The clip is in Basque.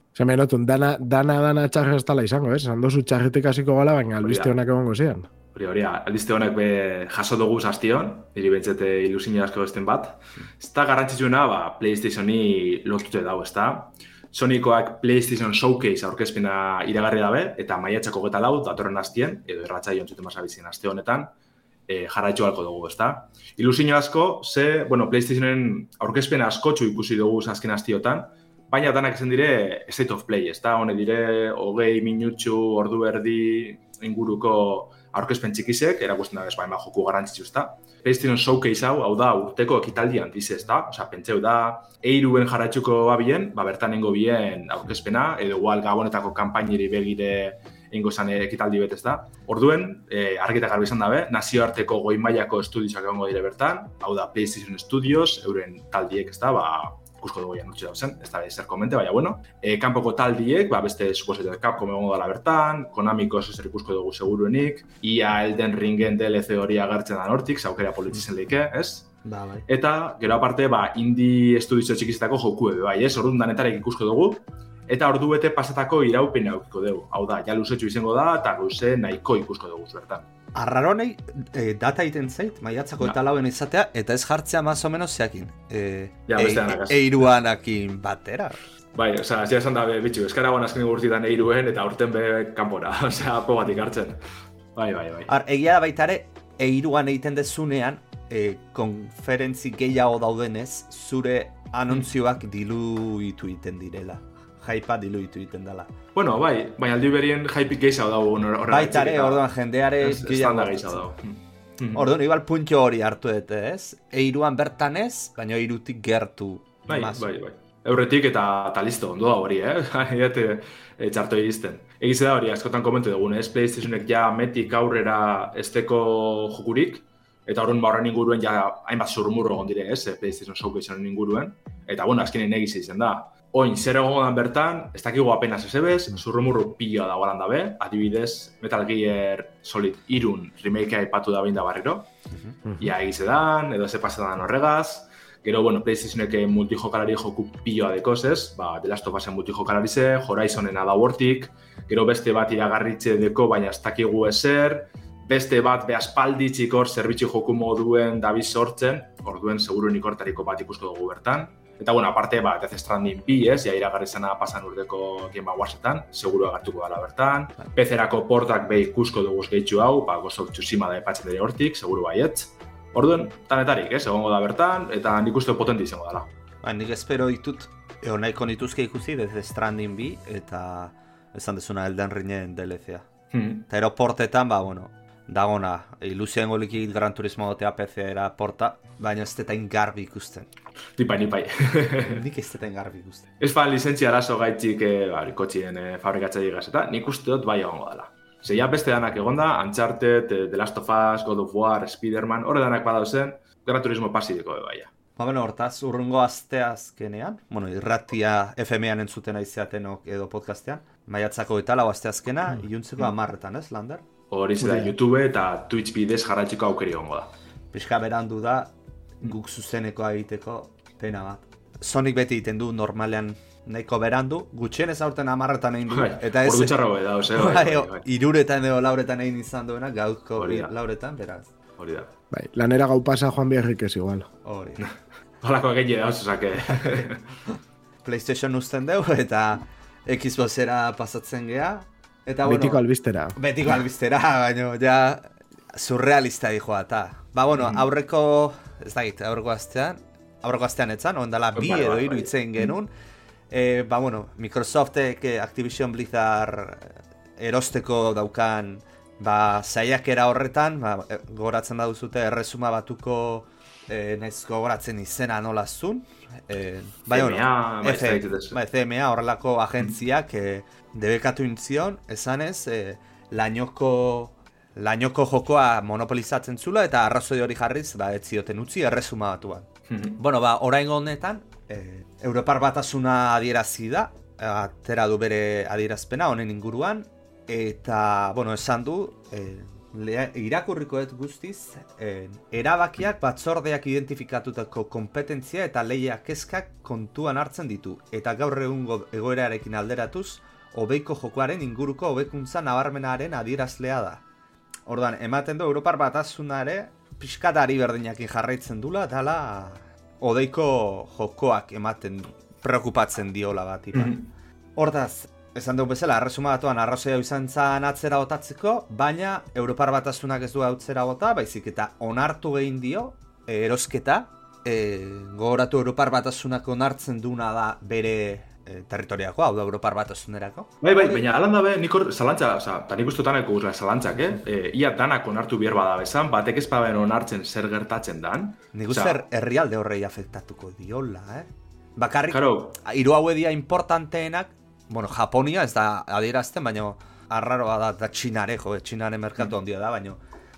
Zer menotun, dana, dana, dana txarra ez tala izango, ez? Zan dozu txarretik hasiko gala, baina albiste honak egongo zian. Hori, hori, albiste honek be jaso dugu zaztion, niri bentsete ilusio asko besten bat. Ez da garrantzitsuena, ba, Playstationi lotute dago, ez da? Sonikoak PlayStation Showcase aurkezpena iragarri dabe, eta maiatxako geta lau, datorren hastien, edo erratzaio entzuten masabizien aste honetan, e, jarraitxo halko dugu, ez da? Ilusio asko, ze, bueno, Playstationen aurkezpena askotxu ikusi dugu azken astiotan, baina danak esan dire State of Play, ez da? Hone dire, hogei minutxu, ordu erdi inguruko aurkezpen txikizek, erakusten da ez baina joku garrantzitsu, ez da? PlayStation Showcase hau, hau da, urteko ekitaldi handiz, ez da? Osa, pentseu da, eiruen jarratxuko babien, ba, bertan nengo bien aurkezpena, edo igual gabonetako kanpainiri begire ingo zan ekitaldi betez da. Orduen, e, argita garbi izan dabe, nazioarteko goi mailako estudioak egongo dire bertan, hau da PlayStation Studios, euren taldiek, ez da, ba, ikusko dugu jan utzi dauzen, ez da zer komente, baina bueno. E, kanpoko taldiek, ba, beste suposetu Capcom egongo dela bertan, Konamiko zer ikusko dugu seguruenik, ia Elden Ringen DLC hori agertzen da nortik, zaukera politizen leike, ez? Ba, bai. Eta, gero aparte, ba, indie estudizio txikizetako joku ebe, bai, ez? Orduan danetarek ikusko dugu, eta ordu bete pasatako iraupen aukiko dugu. Hau da, ja luzetxu izango da, eta luze nahiko ikusko dugu bertan. Arraronei e, data egiten zait, maiatzako Ja. eta lauen izatea, eta ez jartzea más o menos zeakin. E, Ja, beste danak, ez. eiruanakin batera. Bai, osea, zia esan da, be, bitxu, eskaragoan azken gurtitan eiruen, eta aurten be kanpora, osea, po bat ikartzen. Bai, bai, bai. Ar, egia da baita ere, eiruan egiten dezunean, e, konferentzi gehiago daudenez, zure anontzioak diluitu egiten direla. Jaipa diluitu egiten dela. Bueno, bai, baina aldi berien jaipik gehiago dago horrela. Baita ere, orduan jendeare gehiago dago. Mm. Orduan, igual puntxo hori hartu dute, ez? Eiruan bertan ez, baina eirutik gertu. Bai, mas. bai, bai. Eurretik eta, eta listo, ondo da hori, eh? Iate, e, txarto iristen. Egiz da hori, askotan komentu dugun, ez? PlayStationek ja metik aurrera esteko jokurik, eta horren ba horren inguruen ja hainbat zurmurro egon dire, ez? eh, PlayStation Showcasearen inguruen. Eta, bueno, azkenen egiz izan da. Oin, zer dan bertan, ez dakigu apenas ezebez, zurrumurru pila dago alan dabe, adibidez, Metal Gear Solid irun remakea aipatu da behin da barriro, ia egize dan, edo ze pasadan horregaz, Gero, bueno, PlayStationek multijokalari joku piloa dekoz, ez? Ba, The Last of Usen multijokalari ze, Horizonen ada hortik, gero beste bat iragarritze deko, baina ez dakigu ezer, beste bat behaspalditzik hor zerbitzu joku moduen dabiz sortzen, orduen seguru hortariko bat ikusko dugu bertan. Eta, bueno, aparte, ba, Death Stranding bi, ez, ja iragarri zena pasan urteko Game Awardsetan, seguru agertuko dela bertan. PC-erako portak be ikusko dugu gehitxu hau, ba, Ghost of Tsushima da epatzen dira hortik, seguru baietz. Orduen, tanetarik, ez, egongo da bertan, eta nik uste potenti izango dela. Ba, nik espero ditut, eo nahiko nituzke ikusi, Death Stranding bi, eta esan dezuna Elden Ringen DLC-a. Hmm. Eta ero portetan, ba, bueno, dagona, ilusioen goliki Gran Turismo gotea PC-era porta, baina ez detain garbi ikusten. Nipai, nipai. Nik ez detain garbi ikusten. Ez fa lizentzia arazo gaitxik e, ba, kotxien e, fabrikatzaile eta nik uste dut bai egongo dela. Ze ja beste danak egonda, Uncharted, eh, The Last of Us, God of War, Spider-Man, horre danak badauzen, Gran Turismo pasideko be baia. Ba, bueno, hortaz, urrungo asteazkenean, bueno, irratia FM-an entzuten aizeatenok edo podcastean, maiatzako eta lau asteazkena, Mm. iluntzeko amarretan, ez, Lander? Hori da YouTube eta Twitch bidez jarratzeko aukeri egongo da. Pixka berandu da, guk zuzeneko egiteko pena bat. Sonic beti egiten du normalean nahiko berandu, gutxienez aurten amarretan egin du, Bai, eta ez... ordu da, ose, bai, Bai, bai, bai. iruretan edo lauretan egin izan duena, gauzko da. lauretan, beraz. Hori da. Bai, lanera gau pasa joan biharrik ez igual. Hori. Holako egin da, osake. PlayStation uzten dugu eta Xboxera pasatzen gea. Eta bueno, Betiko albistera. betiko albistera, baina ja surrealista dijoa eta. Ba, bueno, Mm. aurreko, ez dakit, aurreko astean, aurreko astean etzan, ondala bi Bai, bai, edo bai. hiru itzen genuen. E, ba, bueno, Microsoftek eh, Activision Blizzard erosteko daukan ba, zaiakera horretan, ba, gogoratzen da duzute erresuma batuko e, naiz gogoratzen izena nola zun. E, bai, CMA, bai, ez F- dakit ez. bai, CMA horrelako agentziak e, debekatu intzion, esanez, e, lainoko lainoko jokoa monopolizatzen zula eta arrazoi hori jarriz, ba, ez zioten utzi erresuma batuan. Bueno, ba, orain honetan, e, Europar batasuna adierazi da, atera du bere adierazpena honen inguruan, eta, bueno, esan du, e, lea- irakurriko dut guztiz, e, erabakiak batzordeak identifikatutako kompetentzia eta leia kezkak kontuan hartzen ditu, eta gaur egungo egoerarekin alderatuz, hobeiko jokoaren inguruko hobekuntza nabarmenaren adierazlea da. Orduan, ematen du Europar batasunare pixkatari berdinakin jarraitzen dula, dala odeiko jokoak ematen preokupatzen diola bat, ipan. Hortaz, esan dugu bezala, arresuma batuan arrazoia izan zan atzera botatzeko, baina Europar batasunak ez du atzera bota, baizik eta onartu egin dio, e, erosketa, e, gogoratu Europar batasunak onartzen duna da bere e, territoriako, hau da Europar batasunerako. Bai, bai, baina alan dabe, nik hor zalantza, oza, eta nik uste taneko guzla zalantzak, eh? E, ia danak onartu behar bada bezan, batek ez baben onartzen zer gertatzen dan. Nik uste herrialde horrei afektatuko diola, eh? Bakarrik, Karo, hiru haue dira importanteenak, bueno, Japonia ez da adierazten, baina arraroa da, da Txinare, jo, Txinaren merkatu handia da, baina